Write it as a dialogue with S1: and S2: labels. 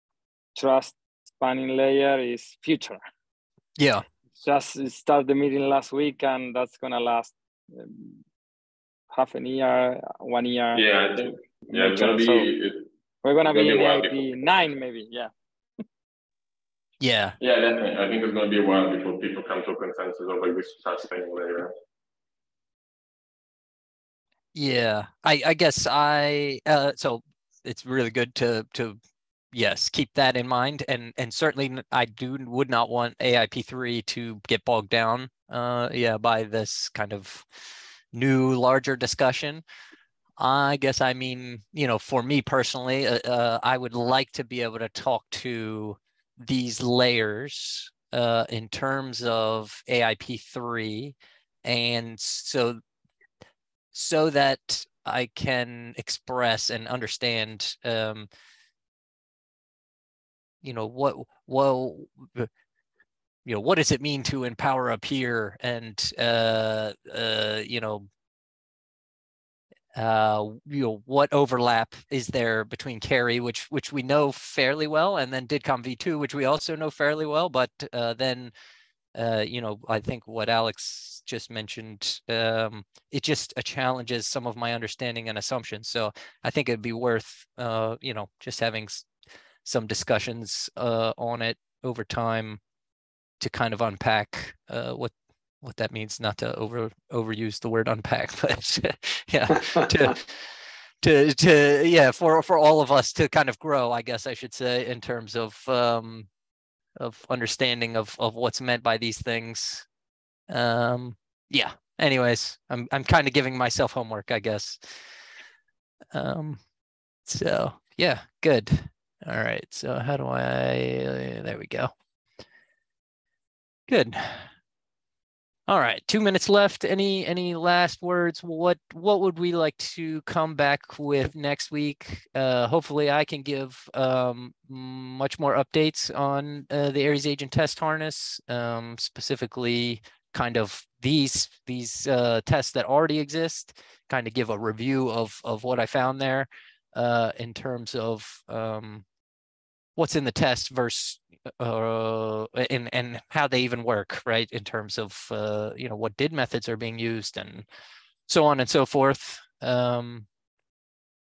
S1: trust spanning layer is future.
S2: Yeah.
S1: Just start the meeting last week, and that's gonna last um, half a year, one year.
S3: Yeah, I think. Yeah, it's gonna be. So it,
S1: we're gonna be in IP nine, maybe. Yeah.
S2: Yeah.
S3: Yeah, definitely. I think it's going to be a while before people come to a consensus of like this start staying later.
S2: Yeah, I I guess I uh so it's really good to to yes keep that in mind and and certainly I do would not want AIP3 to get bogged down uh yeah by this kind of new larger discussion. I guess I mean, you know, for me personally, uh, uh, I would like to be able to talk to these layers uh, in terms of AIP3 and so so that I can express and understand um, you know what well you know what does it mean to empower a peer and uh, uh, you know uh, you know what overlap is there between KERI, which which we know fairly well, and then DIDComm v2, which we also know fairly well, but uh, then uh, you know I think what Alex just mentioned, um, it just uh, challenges some of my understanding and assumptions. So I think it'd be worth uh, you know just having some discussions uh, on it over time to kind of unpack uh, what what that means. Not to over overuse the word unpack, but yeah, to to to yeah for for all of us to kind of grow, I guess I should say, in terms of um, of understanding of of what's meant by these things. Um, yeah. Anyways, I'm I'm kind of giving myself homework, I guess. Um, so yeah, good. All right. So how do I? There we go. Good. All right, two minutes left. Any any last words? What what would we like to come back with next week? Uh, hopefully, I can give um, much more updates on uh, the Aries Agent test harness, um, specifically kind of these these uh, tests that already exist. Kind of give a review of of what I found there uh, in terms of um, what's in the test versus uh, and and how they even work, right? In terms of uh, you know what did methods are being used and so on and so forth. Um,